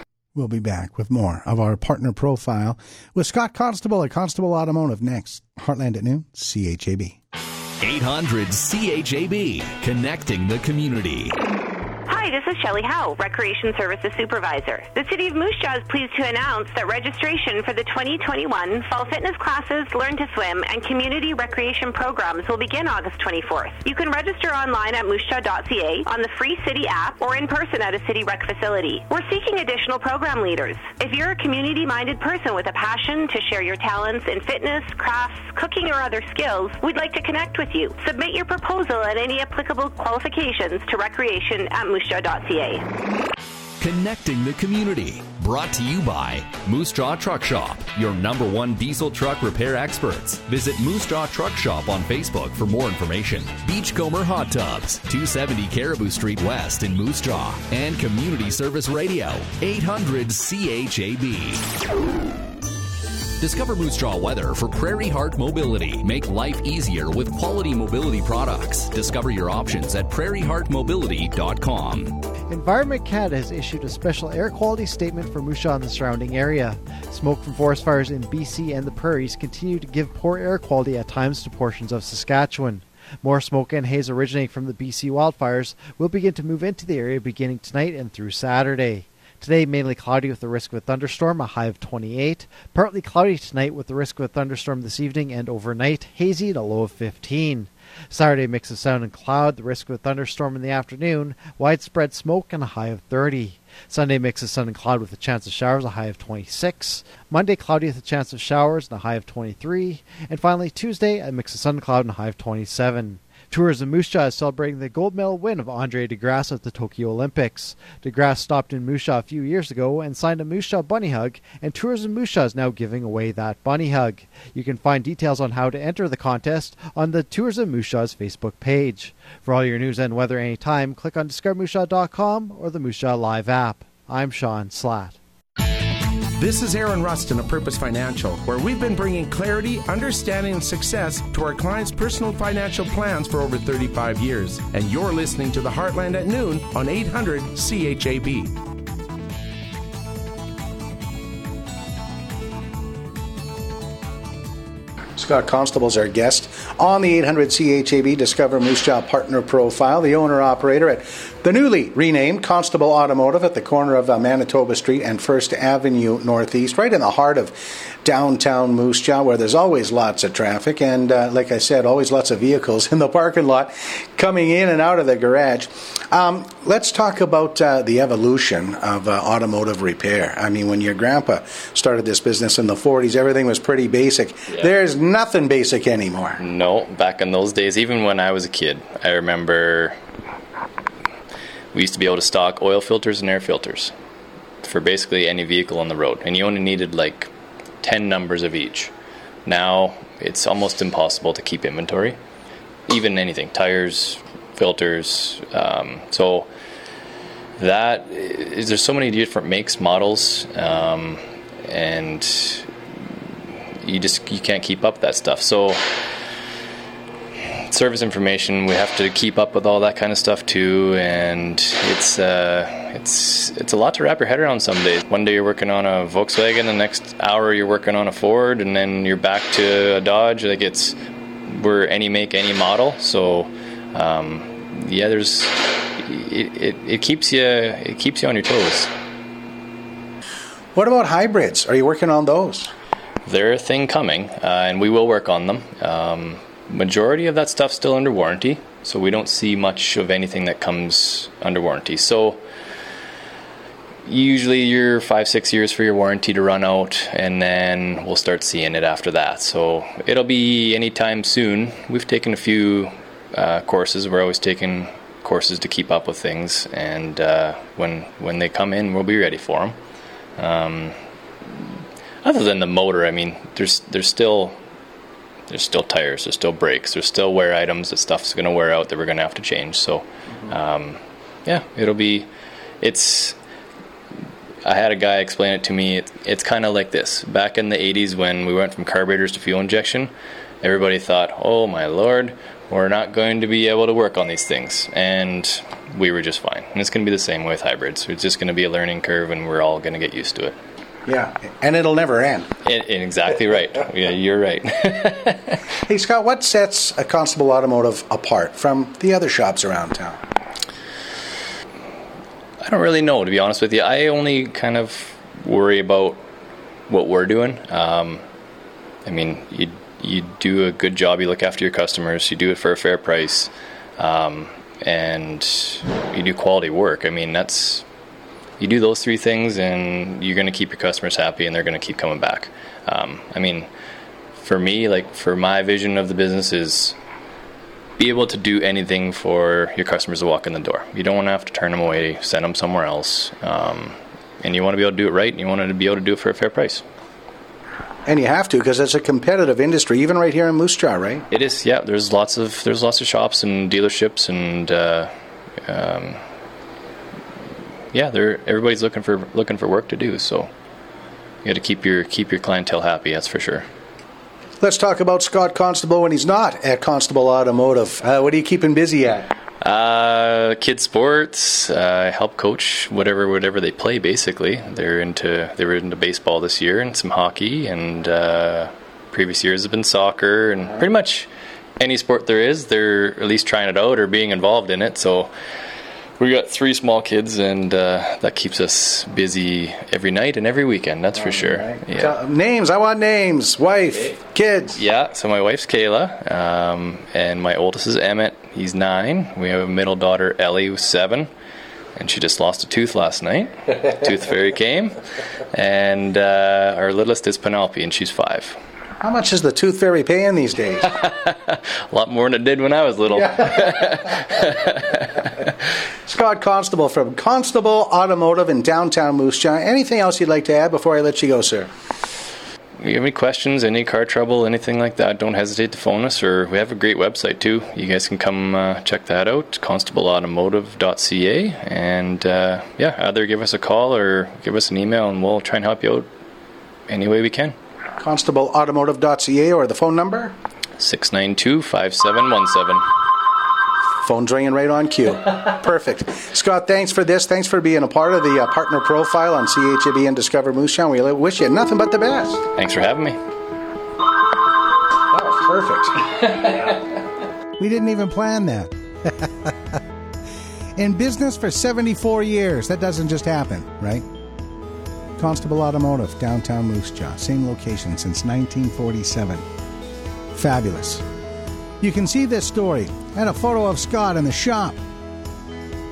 We'll be back with more of our partner profile with Scott Constable at Constable Automotive next. Heartland at noon, CHAB. 800 CHAB, connecting the community. Hi, this is Shelly Howe, Recreation Services Supervisor. The City of Moose Jaw is pleased to announce that registration for the 2021 Fall Fitness Classes, Learn to Swim, and Community Recreation Programs will begin August 24th. You can register online at moosejaw.ca, on the free City app, or in person at a City Rec facility. We're seeking additional program leaders. If you're a community-minded person with a passion to share your talents in fitness, crafts, cooking, or other skills, we'd like to connect with you. Submit your proposal and any applicable qualifications to recreation at Moose Connecting the community. Brought to you by Moose Jaw Truck Shop, your number one diesel truck repair experts. Visit Moose Jaw Truck Shop on Facebook for more information. Beachcomber Hot Tubs, 270 Caribou Street West in Moose Jaw, and Community Service Radio, 800 CHAB. Discover Moose Jaw weather for Prairie Heart Mobility. Make life easier with quality mobility products. Discover your options at prairieheartmobility.com. Environment Canada has issued a special air quality statement for Moose Jaw and the surrounding area. Smoke from forest fires in BC and the prairies continue to give poor air quality at times to portions of Saskatchewan. More smoke and haze originating from the BC wildfires will begin to move into the area beginning tonight and through Saturday. Today, mainly cloudy with the risk of a thunderstorm, a high of 28. Partly cloudy tonight with the risk of a thunderstorm this evening and overnight, hazy and a low of 15. Saturday, mix of sun and cloud, the risk of a thunderstorm in the afternoon, widespread smoke, and a high of 30. Sunday, mix of sun and cloud with a chance of showers, a high of 26. Monday, cloudy with a chance of showers, and a high of 23. And finally, Tuesday, a mix of sun and cloud, and a high of 27. Tourism Moose Jaw is celebrating the gold medal win of Andre De Grasse at the Tokyo Olympics. De Grasse stopped in Moose Jaw a few years ago and signed a Moose Jaw bunny hug, and Tourism Moose Jaw is now giving away that bunny hug. You can find details on how to enter the contest on the Tourism Moose Jaw's Facebook page. For all your news and weather anytime, click on discovermoosejawcom or the Moose Jaw Live app. I'm Sean Slatt. This is Aaron Rustin of Purpose Financial, where we've been bringing clarity, understanding, and success to our clients' personal financial plans for over 35 years. And you're listening to the Heartland at noon on 800 CHAB. Scott Constable is our guest on the 800 CHAB Discover Moose Jaw Partner Profile, the owner operator at the newly renamed Constable Automotive at the corner of uh, Manitoba Street and First Avenue Northeast, right in the heart of downtown Moose Jaw, where there's always lots of traffic and, uh, like I said, always lots of vehicles in the parking lot coming in and out of the garage. Um, let's talk about uh, the evolution of uh, automotive repair. I mean, when your grandpa started this business in the 40s, everything was pretty basic. Yeah. There's nothing basic anymore. No, back in those days, even when I was a kid, I remember we used to be able to stock oil filters and air filters for basically any vehicle on the road, and you only needed like 10 numbers of each. Now it's almost impossible to keep inventory, even anything tires, filters. Um, so that is there's so many different makes, models, um, and you just you can't keep up that stuff. So service information, we have to keep up with all that kind of stuff too, and it's uh, it's it's a lot to wrap your head around some days. One day you're working on a Volkswagen, the next hour you're working on a Ford, and then you're back to a Dodge. Like it's we're any make, any model. So um, yeah, there's it, it, it keeps you it keeps you on your toes. What about hybrids? Are you working on those? they're a thing coming, uh, and we will work on them. Um, majority of that stuff's still under warranty, so we don't see much of anything that comes under warranty. So usually you're five six years for your warranty to run out and then we'll start seeing it after that. So it'll be anytime soon. We've taken a few uh, courses. We're always taking courses to keep up with things and uh, when when they come in we'll be ready for them um, other than the motor i mean there's there's still there's still tires there's still brakes there's still wear items that stuff's going to wear out that we're going to have to change so um, yeah it'll be it's I had a guy explain it to me. It, it's kind of like this. Back in the 80s, when we went from carburetors to fuel injection, everybody thought, oh my lord, we're not going to be able to work on these things. And we were just fine. And it's going to be the same with hybrids. It's just going to be a learning curve, and we're all going to get used to it. Yeah, and it'll never end. It, it, exactly right. Yeah, you're right. hey, Scott, what sets a Constable Automotive apart from the other shops around town? I don't really know, to be honest with you. I only kind of worry about what we're doing. Um, I mean, you you do a good job. You look after your customers. You do it for a fair price, um, and you do quality work. I mean, that's you do those three things, and you're going to keep your customers happy, and they're going to keep coming back. Um, I mean, for me, like for my vision of the business is be able to do anything for your customers to walk in the door. You don't want to have to turn them away, send them somewhere else, um, and you want to be able to do it right, and you want to be able to do it for a fair price. And you have to because it's a competitive industry, even right here in Moose Jaw, right? It is. Yeah, there's lots of there's lots of shops and dealerships, and uh, um, yeah, they're everybody's looking for looking for work to do. So you got to keep your keep your clientele happy. That's for sure. Let's talk about Scott Constable when he's not at Constable Automotive. Uh, what are you keeping busy at? Uh, kid sports. Uh, help coach whatever whatever they play. Basically, they're into they were into baseball this year and some hockey, and uh, previous years have been soccer and pretty much any sport there is. They're at least trying it out or being involved in it. So we got three small kids, and uh, that keeps us busy every night and every weekend. That's for sure. Right. Yeah. names. I want names. Wife, kids. Yeah. So my wife's Kayla, um, and my oldest is Emmett. He's nine. We have a middle daughter, Ellie, who's seven. And she just lost a tooth last night. tooth fairy came, and uh, our littlest is Penelope, and she's five. How much is the tooth fairy paying these days? a lot more than it did when I was little. Scott Constable from Constable Automotive in downtown Moose Jaw. Anything else you'd like to add before I let you go, sir? If you have any questions, any car trouble, anything like that, don't hesitate to phone us. Or we have a great website too. You guys can come uh, check that out, constableautomotive.ca, and uh, yeah, either give us a call or give us an email, and we'll try and help you out any way we can constableautomotive.ca or the phone number? 692 5717. Phone's ringing right on cue. Perfect. Scott, thanks for this. Thanks for being a part of the uh, partner profile on CHAB and Discover Moose Jaw. We wish you nothing but the best. Thanks for having me. That was perfect. we didn't even plan that. In business for 74 years. That doesn't just happen, right? Constable Automotive, downtown Moose Jaw. Same location since 1947. Fabulous. You can see this story and a photo of Scott in the shop